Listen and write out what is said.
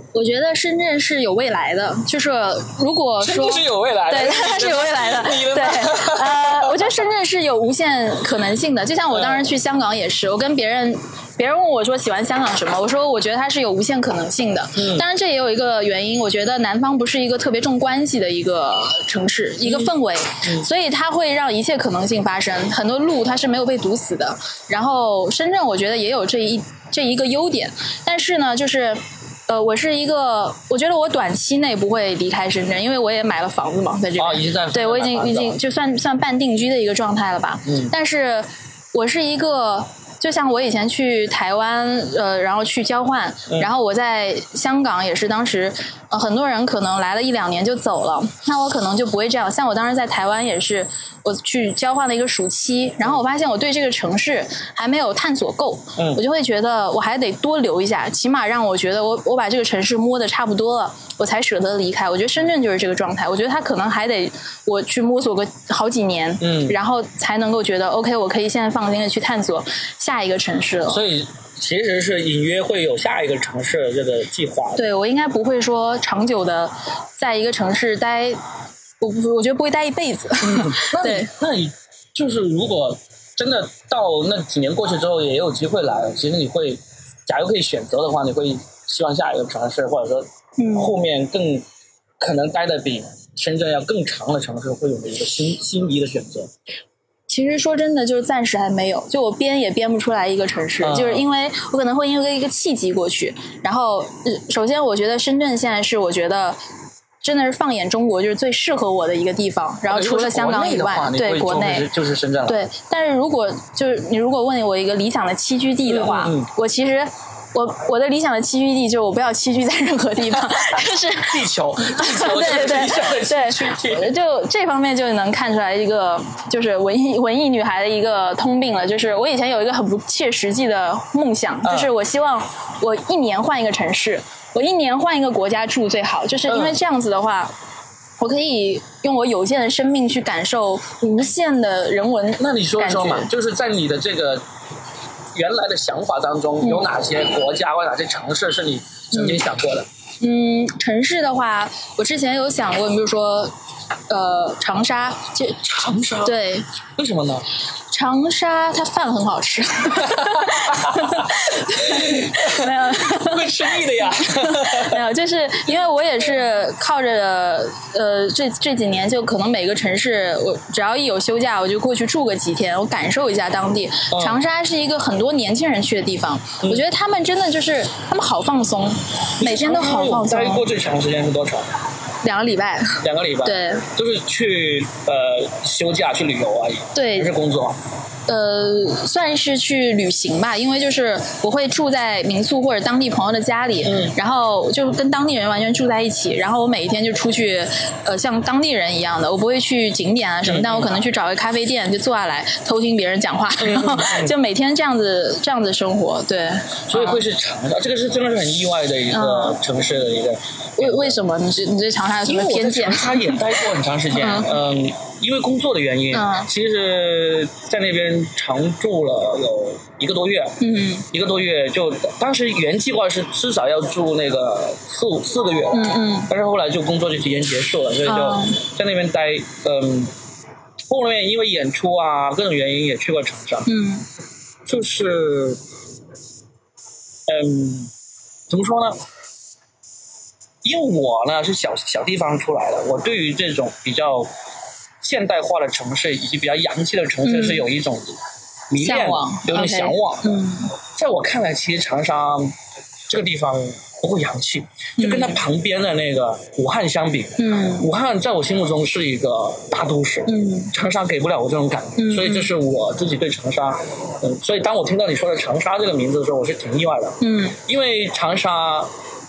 我觉得深圳是有未来的，就是如果深 说圳是有未来的，对，它是有未来的。 你的对，呃，我觉得深圳是有无限可能性的。就像我当时嗯去香港也是，我跟别人，别人问我说喜欢香港什么，我说我觉得它是有无限可能性的。嗯当然这也有一个原因，我觉得南方不是一个特别重关系的一个城市，一个氛围，嗯所以它会让一切可能性发生。很多路它是没有被堵死的。然后深圳，我觉得也有这一这一个优点，但是呢，就是。呃，我是一个，我觉得我短期内不会离开深圳，因为我也买了房子嘛，在这边。啊，已经在对我已买经房已子了经就算算半定居的一个状态了吧。嗯但是我是一个。就像我以前去台湾，呃，然后去交换，嗯然后我在香港也是，当时呃很多人可能来了一两年就走了，那我可能就不会这样。像我当时在台湾也是，我去交换了一个暑期，然后我发现我对这个城市还没有探索够，嗯我就会觉得我还得多留一下，起码让我觉得我我把这个城市摸的差不多了，我才舍得离开。我觉得深圳就是这个状态，我觉得它可能还得我去摸索个好几年，嗯然后才能够觉得 OK，我可以现在放心的去探索下一个城市了。所以其实是隐约会有下一个城市的这个计划的。对我应该不会说长久的在一个城市待，我不我觉得不会待一辈子。 那对你，那你就是如果真的到那几年过去之后，也有机会来了，其实你会，假如可以选择的话，你会希望下一个城市，或者说嗯后面更可能待的比深圳要更长的城市，会有一个心心仪的选择。其实说真的，就是暂时还没有，就我编也编不出来一个城市，嗯就是因为我可能会因为一个契机过去。然后，呃首先我觉得深圳现在是我觉得真的是放眼中国就是最适合我的一个地方。然后除了香港以呃如果是外国，内的话对你会国就是内。就是深圳了。对， 但是如果就是你如果问我一个理想的栖居地的话，嗯嗯嗯我其实我我的理想的栖居地就是我不要栖居在任何地方，就是地球，地球对是对地球的对区区呃就这方面就能看出来一个就是文艺文艺女孩的一个通病了，就是我以前有一个很不切实际的梦想，嗯就是我希望我一年换一个城市，我一年换一个国家住最好，就是因为嗯这样子的话。我可以用我有限的生命去感受无限的人文感觉。那你说说嘛，就是在你的这个原来的想法当嗯中，有哪些国家或者哪些城市是你曾经想过的？嗯，城市的话，我之前有想过，比如说，呃，长沙，这长沙，，对为什么 呢？长沙它饭很好吃，没 有会吃腻的呀。没有，就是因为我也是靠着呃这这几年，就可能每个城市，我只要一有休假，我就过去住个几天，我感受一下当地。嗯长沙是一个很多年轻人去的地方，我觉得他们真的就是他们好放松， 每天都好放待过松，啊最长时间是多长？两个礼拜。两个礼拜。，对，就是去呃休假去旅游而已，对不是工作。呃，算是去旅行吧，因为就是我会住在民宿或者当地朋友的家里，嗯然后就跟当地人完全住在一起，然后我每一天就出去，呃，像当地人一样的，我不会去景点啊什么，嗯但我可能去找一个咖啡店就坐 下来偷听别人讲话，然后就每天这样子这样子生活，对。啊所以会是长沙，这个是真的是很意外的一个嗯城市的一个为为什么你是你对长沙有什因么为我在偏见长？沙也待过很长时间，嗯，因为工作的原因嗯，其实在那边常住了有一个多月，嗯一个多月就当时原计划是至少要住那个四五四个月，嗯嗯但是后来就工作就提前结束了，所以就哦在那边待，嗯。后面因为演出啊各种原因也去过长沙，嗯就是，嗯，怎么说呢？因为我呢是小小地方出来的，我对于这种比较现代化的城市以及比较洋气的城市嗯是有一种迷恋向往，有一种 OK 向往的。嗯在我看来，其实长沙这个地方不够洋气，就跟它旁边的那个武汉相比，嗯武汉在我心目中是一个大都市，嗯长沙给不了我这种感觉，嗯所以这是我自己对长沙，嗯，所以当我听到你说的长沙这个名字的时候，我是挺意外的，嗯因为长沙